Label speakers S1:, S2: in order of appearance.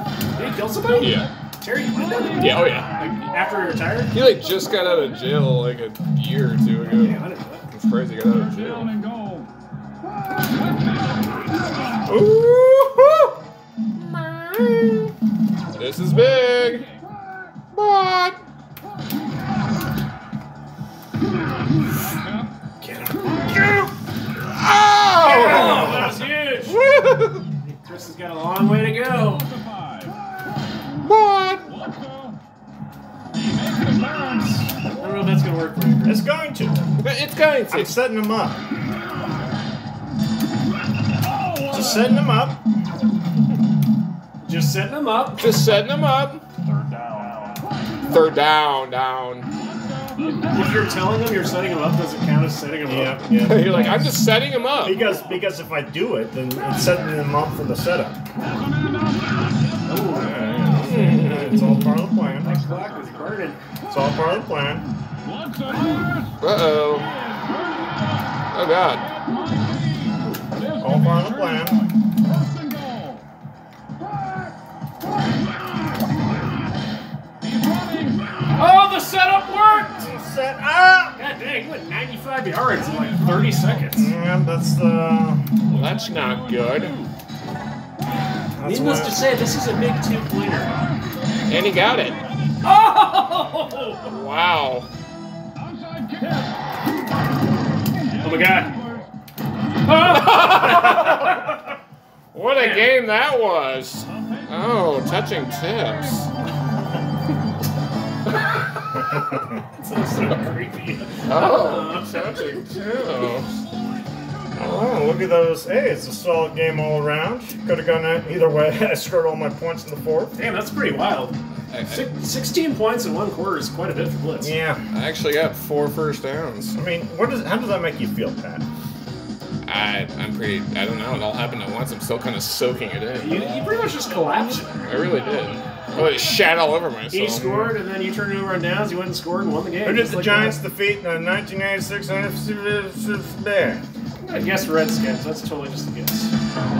S1: Did he kill somebody?
S2: Yeah.
S1: Terry Glenn?
S2: Yeah, oh yeah.
S1: Like after he retired?
S2: He like just got out of jail like a year or two
S1: Yeah,
S2: ago.
S1: I didn't know.
S2: It's crazy he got out of jail.
S3: And goal.
S2: Ooh! This is big. But
S1: Oh,
S2: Oh!
S1: that was huge. Chris has got a long way to go.
S3: To five.
S2: But
S3: Bledsoe. He makes the turn.
S1: I don't know if that's gonna work for you.
S4: It's going to.
S2: it's going
S4: I'm setting him up. Just setting them up.
S1: Just setting them up.
S2: Just setting them up.
S3: Third down.
S2: Third down, down.
S1: If you're telling them you're setting them up, does it count as setting them
S4: Yeah,
S1: up?
S4: yeah.
S2: You're like, I'm just setting them up.
S4: Because because if I do it, then it's setting them up for the setup. It's all part of the plan.
S1: Clock is burning.
S4: It's all part of the plan.
S3: What's the first?
S2: Uh-oh. Oh, God.
S4: All part of the plan.
S3: First and goal. He's running.
S1: Oh, the setup worked!
S4: Set up.
S1: God dang, he went 95 yards in like 30 seconds.
S4: Yeah, that's the.
S2: Well, that's not good.
S4: That's
S1: Needless to say, this is a big two-pointer.
S2: And he got it.
S1: Oh!
S2: Wow.
S1: Oh my god. Oh!
S2: What a game that was. Oh, touching tips.
S1: so, so creepy.
S2: Oh, touching tips.
S4: Oh, look at those. Hey, it's a solid game all around. Could have gone either way. I scored all my points in the fourth.
S1: Damn, that's pretty wild.
S2: I,
S1: Six, 16 points in one quarter is quite a bit for Blitz.
S4: Yeah.
S2: I actually got four first downs.
S4: I mean, what does how does that make you feel, Pat?
S2: I, I'm pretty, I don't know, it all happened at once. I'm still kind of soaking it in.
S1: you pretty much just collapsed.
S2: I really did. Well, it shat all over myself.
S1: He scored, and then you turned it over on downs. You went and scored and won the game.
S4: Who did
S1: Just
S4: the
S1: like
S4: Giants defeat in the 1986 NFC there?
S1: I guess Redskins. That's totally just a guess.